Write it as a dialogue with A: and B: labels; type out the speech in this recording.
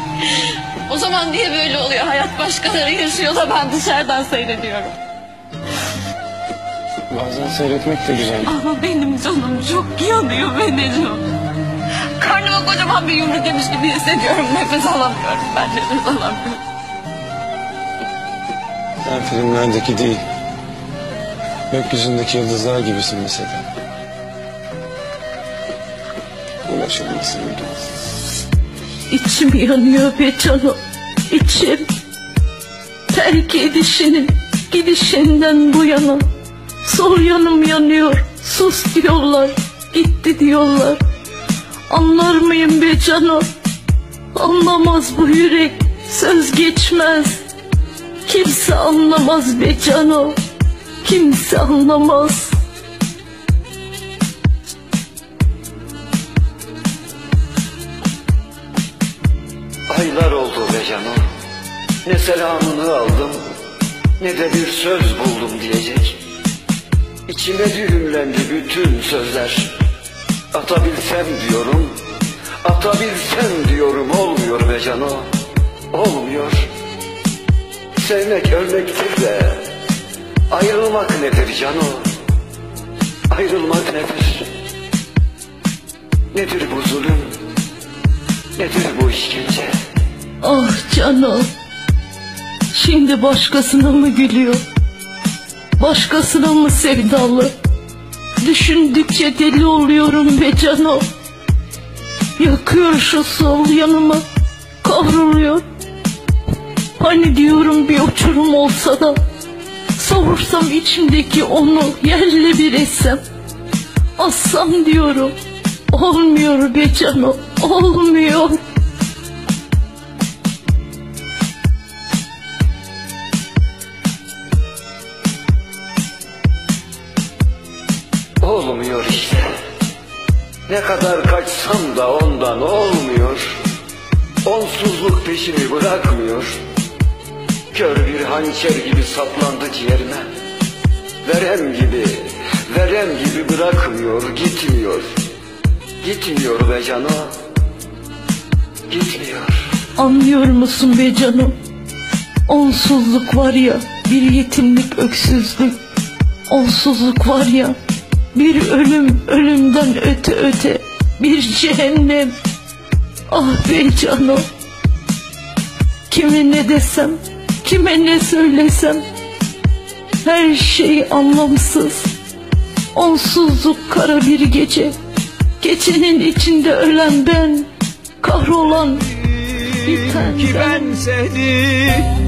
A: O zaman niye böyle oluyor? Hayat başkaları yaşıyor da ben dışarıdan seyrediyorum.
B: Bazen seyretmek de güzel.
A: Ama benim canım çok yanıyor be Necim. Karnıma kocaman bir yumruk yemiş gibi hissediyorum. Nefes alamıyorum ben nefes alamıyorum.
B: Sen filmlerdeki değil. Gökyüzündeki yıldızlar gibisin mesela. Ulaşılmasın
C: İçim yanıyor be canım. İçim. Terk edişinin gidişinden bu yana. Sol yanım yanıyor. Sus diyorlar. Gitti diyorlar. Anlar mıyım be canım? Anlamaz bu yürek. Söz geçmez. Kimse anlamaz be canım. Kimse anlamaz.
D: Aylar oldu be canım. Ne selamını aldım Ne de bir söz buldum diyecek. İçime düğümlendi bütün sözler. Atabilsem diyorum Atabilsem diyorum Olmuyor be canım Olmuyor. Sevmek ölmektir de Ayrılmak nedir canım? Ayrılmak nedir? Nedir bu zulüm Nedir bu işkence
C: Ah canım. Şimdi başkasına mı gülüyor? Başkasına mı sevdalı? Düşündükçe deli oluyorum be canım. Yakıyor şu sol yanımı. Kavruluyor. Hani diyorum bir uçurum olsa da savursam içimdeki onu yerle bir etsem. Assam diyorum. Olmuyor be canım. Olmuyor.
D: Olmuyor işte. Ne kadar kaçsam da ondan olmuyor. Onsuzluk peşimi bırakmıyor. Kör bir hançer gibi saplandı ciğerime. Verem gibi, verem gibi bırakmıyor, gitmiyor. Gitmiyor be cano.
C: Anlıyor musun be canım? Onsuzluk var ya bir yetimlik öksüzlük. Onsuzluk var ya bir ölüm ölümden öte öte bir cehennem. Ah be canım. Kime ne desem, kime ne söylesem her şey anlamsız. Onsuzluk kara bir gece. Gecenin içinde ölen ben, kahrolan biten
E: ki
C: ben.
E: seni